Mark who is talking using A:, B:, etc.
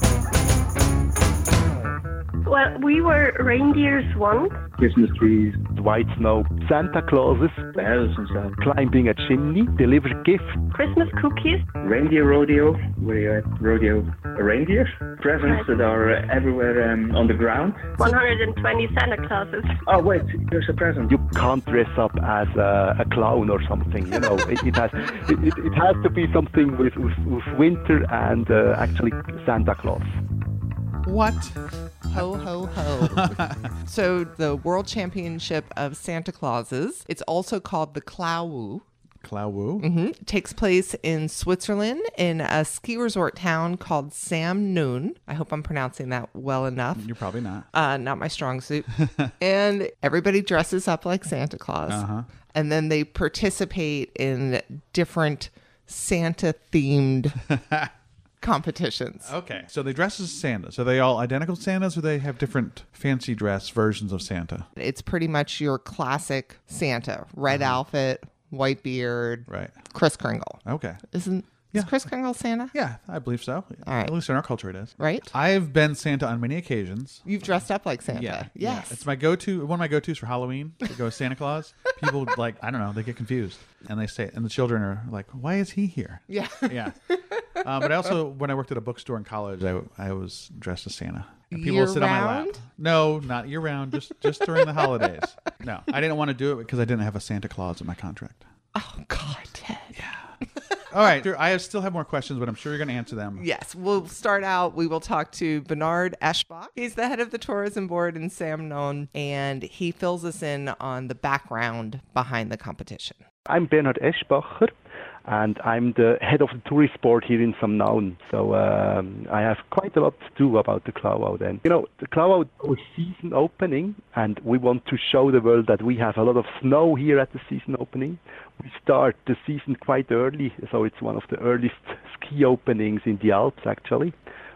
A: Well, we were reindeers once.
B: Christmas trees, white snow, Santa Clauses, climbing a chimney, deliver gifts.
A: Christmas cookies.
C: reindeer rodeo. We uh, rodeo reindeer. Presents that are uh, everywhere um, on the ground.
A: 120 Santa Clauses.
C: Oh wait, there's a present.
B: You can't dress up as a, a clown or something. You know, it, it has it, it it has to be something with with, with winter and uh, actually Santa Claus.
D: What?
E: Ho, ho, ho. so, the World Championship of Santa Clauses, it's also called the Klauwu.
D: Klauwu?
E: Mhm. Takes place in Switzerland in a ski resort town called Samnoon. I hope I'm pronouncing that well enough.
D: You're probably not.
E: uh, not my strong suit. and everybody dresses up like Santa Claus.
D: Uh-huh.
E: And then they participate in different Santa themed competitions.
D: Okay. So they dress as Santa. So they all identical Santas or they have different fancy dress versions of Santa?
E: It's pretty much your classic Santa red outfit, white beard,
D: Uh-huh. Right.
E: Chris Kringle.
D: Okay.
E: Isn't
D: Yeah.
E: is Chris Kringle Santa?
D: Yeah, I believe so.
E: All right.
D: At least in our culture it is.
E: Right?
D: I've been Santa on many occasions.
E: You've dressed up like Santa.
D: Yeah. yeah.
E: Yes.
D: It's my go to, one of my go tos for Halloween. to go as Santa Claus. People, like, I don't know, they get confused. And they say, and the children are like, why is he here?
E: yeah.
D: yeah. Uh, but I also, when I worked at a bookstore in college, I, I was dressed as Santa. And people
E: Year
D: would sit on my lap.
E: round?
D: No, not year round. Just just during the holidays. No, I didn't want to do it because I didn't have a Santa Claus in my contract.
E: Oh God, Ted.
D: All right, there- I still have more questions, but I'm sure you're going to answer them.
E: Yes, we'll start out. We will talk to Bernard Eschbach. He's the head of the tourism board in Samnon, and he fills us in on the background behind the competition.
B: I'm Bernhard Eschbacher, and I'm the head of the tourist board here in Samnaun. So um, I have quite a lot to do about the Clowout. And you know, the Clowout was season opening, and we want to show the world that we have a lot of snow here at the season opening. We start the season quite early, so it's one of the earliest ski openings in the Alps, actually.